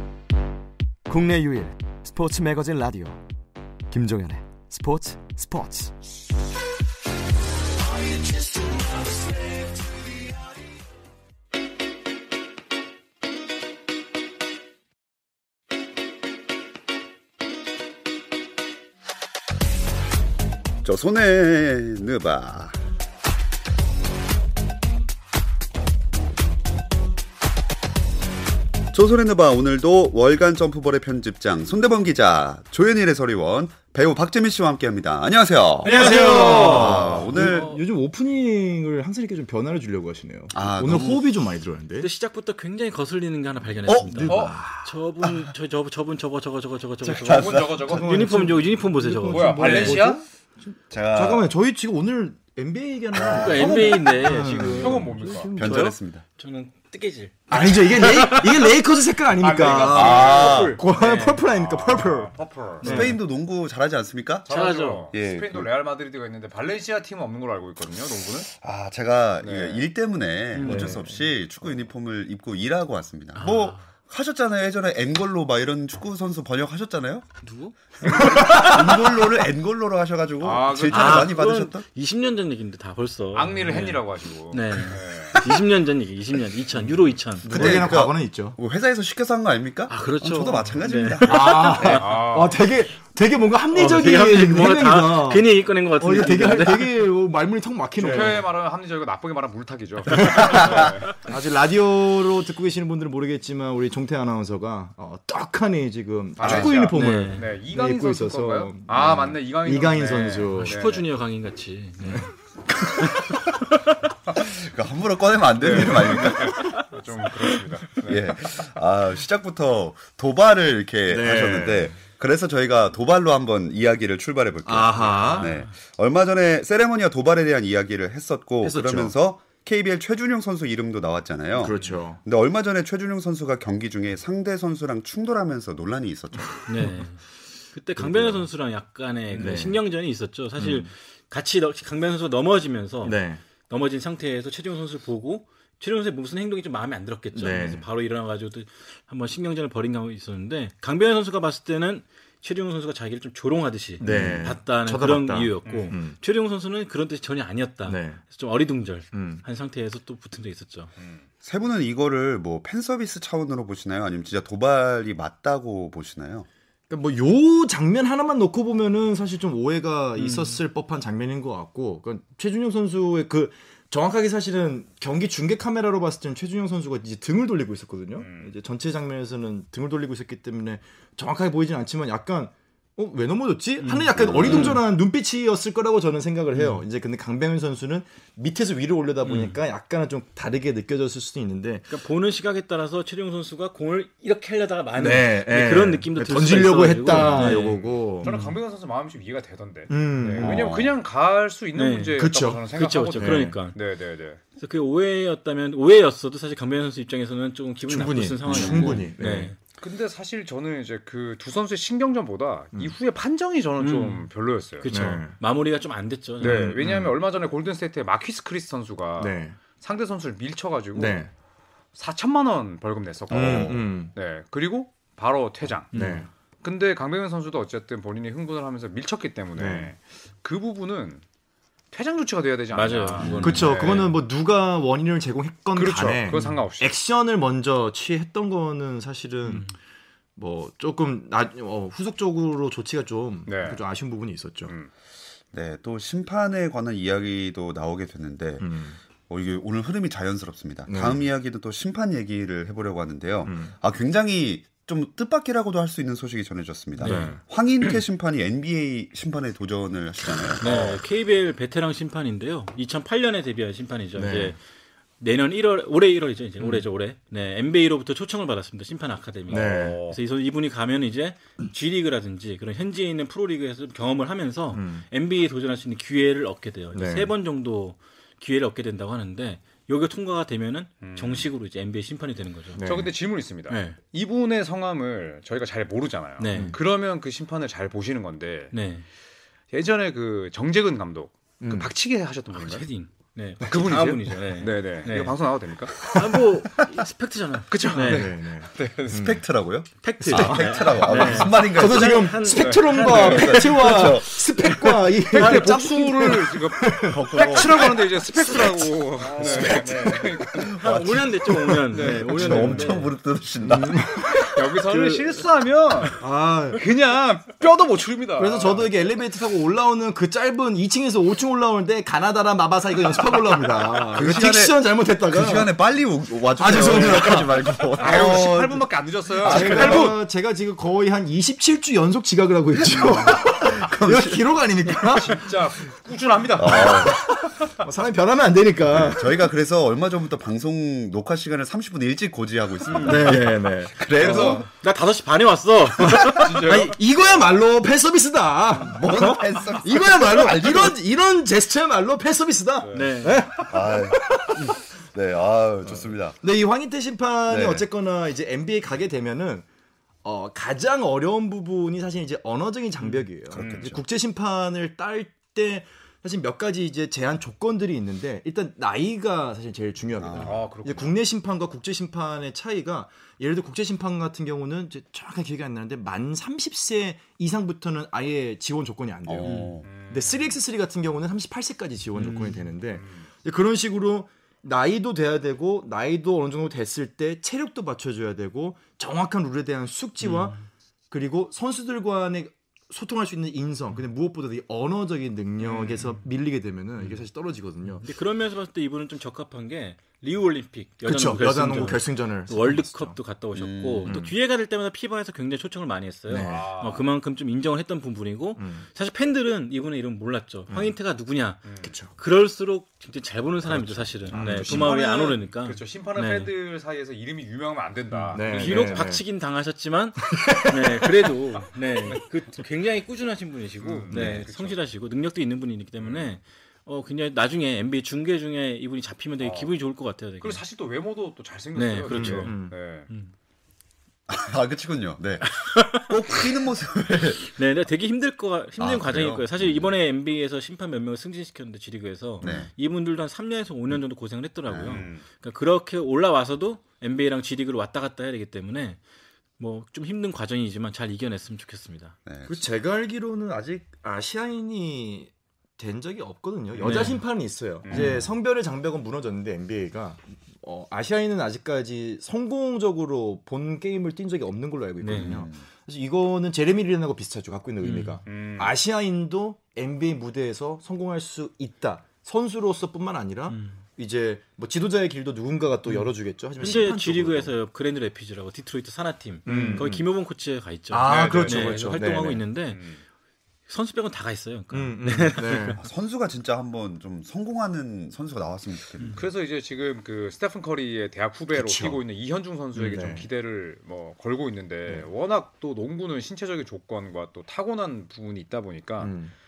국내 유일 스포츠 매거진 라디오 김종현의 스포츠 스포츠 저 손에 넣어봐. 조선의 누바 오늘도 월간 점프볼의 편집장 손대범 기자 조현일 해설위원 배우 박재민 씨와 함께합니다. 안녕하세요. 안녕하세요. 아, 오늘 요즘 오프닝을 항상 이렇게 좀 변화를 주려고 하시네요. 아, 오늘 너무- 호흡이 좀 많이 들어갔는데. 근데 시작부터 굉장히 거슬리는 게 하나 발견했습니다. 어? 저분 저, 저 저분 저거 저거 저거 저거 저거 저거 저건 저거 저거 유니폼 저 유니폼 보세요 저거. 유니폼. 뭐야 뭐야, 발렌시아? 제가 잠깐만요. 저희 지금 오늘 NBA 얘기하는 거 그러니까 아니에요? NBA인데 지금 형은 뭡니까? 변절했습니다. 저는 뜨개질. 아니죠. 이게 레이, 이게 레이커즈 색깔 아닙니까? 아, 펄플. 고- 펄플 아닙니까? 펄플. 퍼플. 스페인도 농구 잘하지 않습니까? 잘하죠. 예, 스페인도 그- 레알 마드리드가 있는데 발렌시아 팀은 없는 걸로 알고 있거든요. 농구는. 아, 제가 네. 예, 일 때문에 어쩔 수 없이 축구 유니폼을 입고 일하고 왔습니다. 뭐 하셨잖아요. 예전에 엔골로 막 이런 축구 선수 번역하셨잖아요. 누구? 엔골로를 엔골로로 하셔가지고 아, 그- 질타를 많이 받으셨던. 20년 전 얘기인데 다 어, 벌써. 앙리를 네. 헨이라고 하시고. 네. 20년 전 얘기. 20년 2000 유로 2000. 그때는 그러니까- 과거는 있죠. 뭐 회사에서 시켜서 한 거 아닙니까? 아, 그렇죠. 저도 마찬가지입니다. 아, 아, 아, 되게 되게 뭔가 합리적인 아, 합리적인 어, 뭔가 다 해명이다. 괜히 얘기 꺼낸 것 같은데. 어, 이거 되게 안 돼. 되게 말문이 턱 막히네요. 네, 표에 말하면 합리적이고 나쁘게 말하면 물타기죠. 아직 라디오로 듣고 계시는 분들은 모르겠지만 우리 종태 아나운서가 어, 떡하니 지금 아, 축구 진짜. 유니폼을 네. 네, 네, 이강인 입고 선수 있어서. 건가요? 아, 맞네. 이강인, 이강인 선수네. 선수. 네. 뭐 슈퍼주니어 강인 같이. 네. 그러니까 함부로 꺼내면 안 되는 이름 아닙니까? 좀 그렇습니다. 음. 네. 예. 아, 시작부터 도발을 이렇게 네. 하셨는데 그래서 저희가 도발로 한번 이야기를 출발해 볼게요. 아하. 네. 얼마 전에 세레모니와 도발에 대한 이야기를 했었고 했었죠. 그러면서 KBL 최준용 선수 이름도 나왔잖아요. 그렇죠. 근데 얼마 전에 최준용 선수가 경기 중에 상대 선수랑 충돌하면서 논란이 있었죠. 네. 그때 강변호 선수랑 약간의 그 신경전이 있었죠. 사실 같이 너- 강변호 선수가 넘어지면서 네. 넘어진 상태에서 최종 선수를 보고 최종 선수의 무슨 행동이 좀 마음에 안 들었겠죠. 네. 그래서 바로 일어나가지고 또 한번 신경전을 벌인 감이 있었는데 강변호 선수가 봤을 때는 최종 선수가 자기를 좀 조롱하듯이 네. 봤다는 쳐다봤다. 그런 이유였고 음. 최종 선수는 그런 뜻이 전혀 아니었다. 네. 그래서 좀 어리둥절한 음. 상태에서 또 붙은 적이 있었죠. 세 분은 이거를 뭐 팬 서비스 차원으로 보시나요? 아니면 진짜 도발이 맞다고 보시나요? 그러니까 뭐요 장면 하나만 놓고 보면은 사실 좀 오해가 있었을 법한 장면인 것 같고 그러니까 최준용 선수의 그 정확하게 사실은 경기 중계 카메라로 봤을 때는 최준용 선수가 이제 등을 돌리고 있었거든요. 이제 전체 장면에서는 등을 돌리고 있었기 때문에 정확하게 보이진 않지만 약간 어, 왜 넘어졌지? 하는 약간 어리둥절한 눈빛이었을 거라고 저는 생각을 해요. 이제 근데 강병현 선수는 밑에서 위로 올려다 보니까 약간은 좀 다르게 느껴졌을 수도 있는데 그러니까 보는 시각에 따라서 최종 선수가 공을 이렇게 하려다가 많은 네, 네. 그런 느낌도 들 수가 던지려고 있어가지고. 했다 네. 요거고. 저는 강백원 선수 마음이 좀 이해가 되던데. 음. 네, 어. 왜냐면 그냥 갈 수 있는 네. 문제였다고 그쵸. 저는 그렇죠, 생각하거든요. 그렇죠. 그러니까. 네, 네, 네. 그래서 그게 오해였다면 오해였어도 사실 강변 선수 입장에서는 조금 기분이 충분히, 나빴을 상황이었고. 충분히, 네. 근데 사실 저는 이제 그 두 선수의 신경전보다 음. 이후의 판정이 저는 좀 별로였어요. 그렇죠. 네. 마무리가 좀 안 됐죠. 네, 왜냐하면 얼마 전에 골든스테이트의 마퀴스 크리스 선수가 음, 네. 상대 선수를 밀쳐가지고 네. 4천만 원 벌금 냈었고, 음, 음. 네 그리고 바로 퇴장. 네. 근데 강병현 선수도 어쨌든 본인이 흥분을 하면서 밀쳤기 때문에 네. 그 부분은 퇴장 조치가 돼야 되지 않나. 맞아요. 그거는. 그렇죠. 네. 그거는 뭐 누가 원인을 제공했건 그렇죠. 간에 그건 상관없이. 액션을 먼저 취했던 거는 사실은 뭐 조금 나, 어, 후속적으로 조치가 좀, 그 네. 좀 아쉬운 부분이 있었죠. 음. 네, 또 심판에 관한 이야기도 나오게 됐는데 음. 어, 이게 오늘 흐름이 자연스럽습니다. 네. 다음 이야기는 또 심판 얘기를 해보려고 하는데요. 음. 아 굉장히 좀 뜻밖이라고도 할 수 있는 소식이 전해졌습니다. 네. 황인태 심판이 NBA 심판에 도전을 음. 하시잖아요. 네, KBL 베테랑 심판인데요. 2008년에 데뷔한 심판이죠. 네. 이제 내년 1월, 올해 1월이죠. 이제 올해죠, 올해. 네, NBA로부터 초청을 받았습니다. 심판 아카데미. 네. 그래서 이 선- 이분이 가면 이제 G리그라든지 그런 현지에 있는 프로리그에서 좀 경험을 하면서 NBA에 도전할 수 있는 기회를 얻게 돼요. 네. 세 번 정도 기회를 얻게 된다고 하는데 여기 통과가 되면은 정식으로 이제 NBA 심판이 되는 거죠. 네. 저 근데 질문 있습니다. 네. 이분의 성함을 저희가 잘 모르잖아요. 네. 그러면 그 심판을 잘 보시는 건데 네. 예전에 그 정재근 감독 그 음. 박치기 하셨던 분인가요? 헤딩. 네, 그분이세요? 분이죠. 네. 네, 네. 네. 이거 방송 나와도 됩니까? 어. 아, 뭐 스펙트잖아요. 그쵸? 네. 네. 네, 네. 스펙트라고요? 팩트. 스펙트라고. 아, 무슨 말인가 저도 했어요. 지금 스펙트럼과 팩트와 그렇죠. 스펙과 이 팩트의 복수를 지금 팩트라고 하는데 이제 스펙트라고. 아, 네. 네. 한 5년 됐죠, 5년. 네, 5년 지금 엄청 음, 부르뜨신다. 여기서는 실수하면 그 아 그냥 뼈도 못 추립니다. 그래서 저도 이게 엘리베이터 타고 올라오는 그 짧은 2층에서 5층 올라오는데 가나다라 마바사 이거 연습하고 올라옵니다. 그 그 시간에- 딕션 잘못했다가 그 시간에 빨리 오- 와주세요. 아, 죄송합니다. 여기까지 말고. 어, 아유, 18분밖에 안 늦었어요. 어, 아, 그래서 제가 지금 거의 한 27주 연속 지각을 하고 있죠. 어. 이거 기록 아닙니까? 뭐 진짜 꾸준합니다. 아, 사람이 변하면 안 되니까. 저희가 그래서 얼마 전부터 방송 녹화 시간을 30분 일찍 고지하고 있습니다. 네, 네. 그래서 나 5시 반에 왔어. 진짜요? 이거야말로 팬서비스다. 뭐, 뭔 말씀? 이거야말로 이런 이런 제스처야말로 팬서비스다. 네. 어? 아, 네, 아 좋습니다. 근데 네, 이 황희태 심판이 네. 어쨌거나 이제 NBA 가게 되면은 어, 가장 어려운 부분이 사실 이제 언어적인 장벽이에요. 음, 이제 국제 심판을 딸 때 사실 몇 가지 이제 제한 조건들이 있는데 일단 나이가 사실 제일 중요합니다. 아, 그렇군요. 이제 국내 심판과 국제 심판의 차이가 예를 들어 국제 심판 같은 경우는 이제 정확하게 기억이 안 나는데 만 30세 이상부터는 아예 지원 조건이 안 돼요. 어. 근데 3x3 같은 경우는 38세까지 지원 조건이 음. 되는데 이제 그런 식으로 나이도 돼야 되고 나이도 어느 정도 됐을 때 체력도 받쳐줘야 되고 정확한 룰에 대한 숙지와 음. 그리고 선수들 간의 소통할 수 있는 인성 근데 무엇보다도 이 언어적인 능력에서 음. 밀리게 되면은 이게 사실 떨어지거든요. 근데 그런 면에서 봤을 때 이분은 좀 적합한 게 리우 올림픽 그렇죠. 여자농구 여자 농구 결승전. 결승전을 또 월드컵도 갔다 오셨고 또 기회가 될 때마다 피바에서 굉장히 초청을 많이 했어요. 네. 아, 어, 그만큼 좀 인정을 했던 분분이고 음. 사실 팬들은 이분의 이름 몰랐죠. 황인태가 누구냐? 그렇죠. 그럴수록 진짜 잘 보는 사람이죠 사실은. 네, 그렇죠. 도마 위에 안 오르니까. 그렇죠. 심판은 네. 팬들 사이에서 이름이 유명하면 안 된다. 네. 비록 네, 네. 박치긴 당하셨지만, 네, 그래도, 네, 그 굉장히 꾸준하신 분이시고, 음, 네, 네, 그쵸. 성실하시고, 능력도 있는 분이기 때문에, 어, 굉장히 나중에 NBA 중계 중에 이분이 잡히면 되게 어. 기분이 좋을 것 같아요. 되게. 그리고 사실 또 외모도 또 잘생겼어요. 네, 그렇죠. 되게. 음. 네. 아, 그치군요. 네. 꼭 뛰는 모습을. 네, 근데 되게 힘들 거, 힘든 아, 과정일 그래요? 거예요. 사실 이번에 NBA에서 심판 몇 명을 승진시켰는데, 지리그에서. 네. 이분들도 한 3년에서 5년 정도 고생을 했더라고요. 음. 그러니까 그렇게 올라와서도 NBA랑 지리그를 왔다 갔다 해야 되기 때문에, 뭐 좀 힘든 과정이지만 잘 이겨냈으면 좋겠습니다. 네. 그 제가 알기로는 아직 아시아인이 된 적이 없거든요. 여자 네. 심판은 있어요. 음. 이제 성별의 장벽은 무너졌는데 NBA가 어, 아시아인은 아직까지 성공적으로 본 게임을 뛴 적이 없는 걸로 알고 있거든요. 사실 이거는 제레미 린하고 비슷하죠. 갖고 있는 의미가 음. 아시아인도 NBA 무대에서 성공할 수 있다. 선수로서뿐만 아니라 음. 이제 뭐 지도자의 길도 누군가가 또 열어주겠죠. 하지만 현재 심판 쪽으로도. G리그에서 그랜드 레피즈라고 디트로이트 산하팀 음, 거기 김효봉 코치가 가 있죠. 아 네, 그렇죠 네, 그렇죠 활동하고 네, 네. 있는데 음. 선수 빼고 다가 있어요. 그러니까. 음, 음, 네. 아, 선수가 진짜 한번 좀 성공하는 선수가 나왔으면 음. 좋겠네요. 그래서 이제 지금 그 스테픈 커리의 대학 후배로 그쵸. 뛰고 있는 이현중 선수에게 음, 네. 좀 기대를 뭐 걸고 있는데 워낙 또 농구는 신체적인 조건과 또 타고난 부분이 있다 보니까 음.